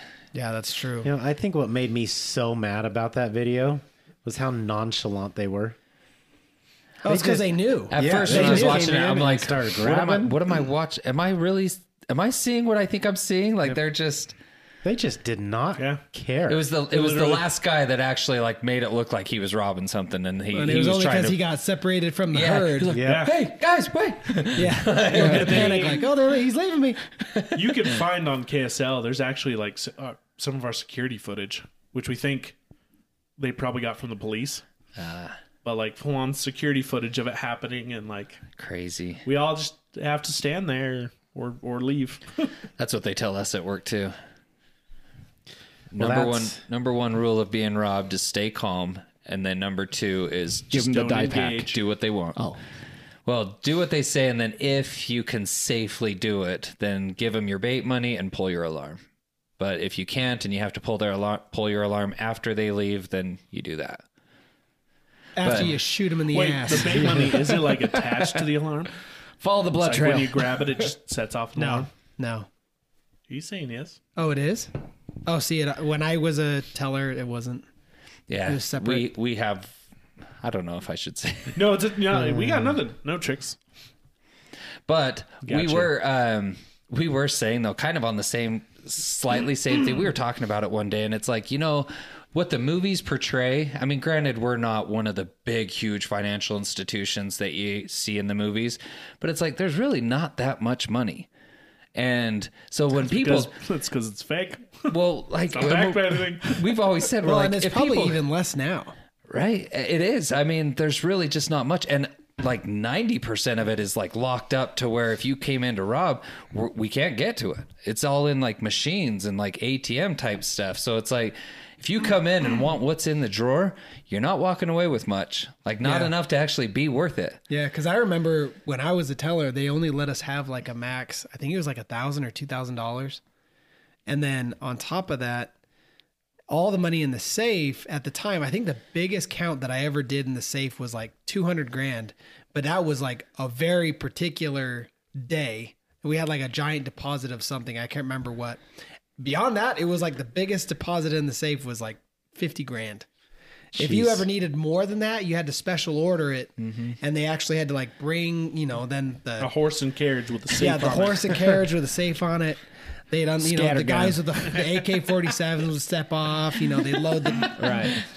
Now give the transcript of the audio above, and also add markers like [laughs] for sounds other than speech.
Yeah, that's true. You know, I think what made me so mad about that video was how nonchalant they were. Oh, it's because they knew. At Yeah, first, they when I was knew. watching it, They I'm like, started what am I? grabbing. What am I watch? Am I really? Am I seeing what I think I'm seeing? Like they're just. They just did not Yeah. care. It was the it was the Literally. last guy that actually like made it look like he was robbing something, and he, And he it was, was only trying because to. he got separated from the Yeah, herd. he's like, Yeah. Hey guys, wait! yeah. yeah. Panic like, oh, there he's leaving me. you can find on KSL. There's actually like s- uh, some of our security footage, which we think they probably got from the police. Ah. but like full on security footage of it happening, and like Crazy. we all just have to stand there or or leave. That's what they tell us at work too. Well, number one, that's- number one rule of being robbed is stay calm, and then number two is Give just him the don't die pack. engage. do what they want. Oh. Well, do what they say, and then if you can safely do it, then give them your bait money and pull your alarm. But if you can't, and you have to pull their alarm, pull your alarm after they leave, then you do that. After But- you shoot him in the Wait, ass. the bait money is it like attached to [laughs] the alarm? Follow the blood Like trail. when you grab it, it just sets off an no, alarm. no. Are you saying yes? Oh, it is? Oh, see, it, when I was a teller, it wasn't. Yeah, They're separate. we we have. I don't know if I should say. No, it's a, no. we Mm. got nothing. No tricks. But we Gotcha. were um, we were saying though, kind of on the same, slightly same thing. We were talking about it one day, and it's like you know what the movies portray. I mean, granted, we're not one of the big, huge financial institutions that you see in the movies, but it's like there's really not that much money. And so when people, Because [laughs] that's because it's fake. well, [laughs] like Not back by anything. we've always said, we're Well, like, and it's if probably people, even less now. Right. It is. I mean, there's really just not much. And like 90% of it is like locked up to where if you came in to rob, we're- we can't get to it. It's all in like machines and like ATM type stuff. So it's like, if you come in and want what's in the drawer, you're not walking away with much. Like, not Yeah. enough to actually be worth it. Yeah, because I remember when I was a teller, they only let us have like a max. I think it was like a thousand or two thousand dollars, and then on top of that, all the money in the safe at the time. I think the biggest count that I ever did in the safe was like two hundred grand, but that was like a very particular day. We had like a giant deposit of something. I can't remember what. Beyond that, it was like the biggest deposit in the safe was like fifty grand. If you ever needed more than that, you had to special order it, and they actually had to like bring, you know, then A the horse and carriage with the safe yeah the on it. horse and carriage with a safe on it. They'd un, you know the Scattergun. guys with the, the AK forty sevens would step off. You know they load them. [laughs] right.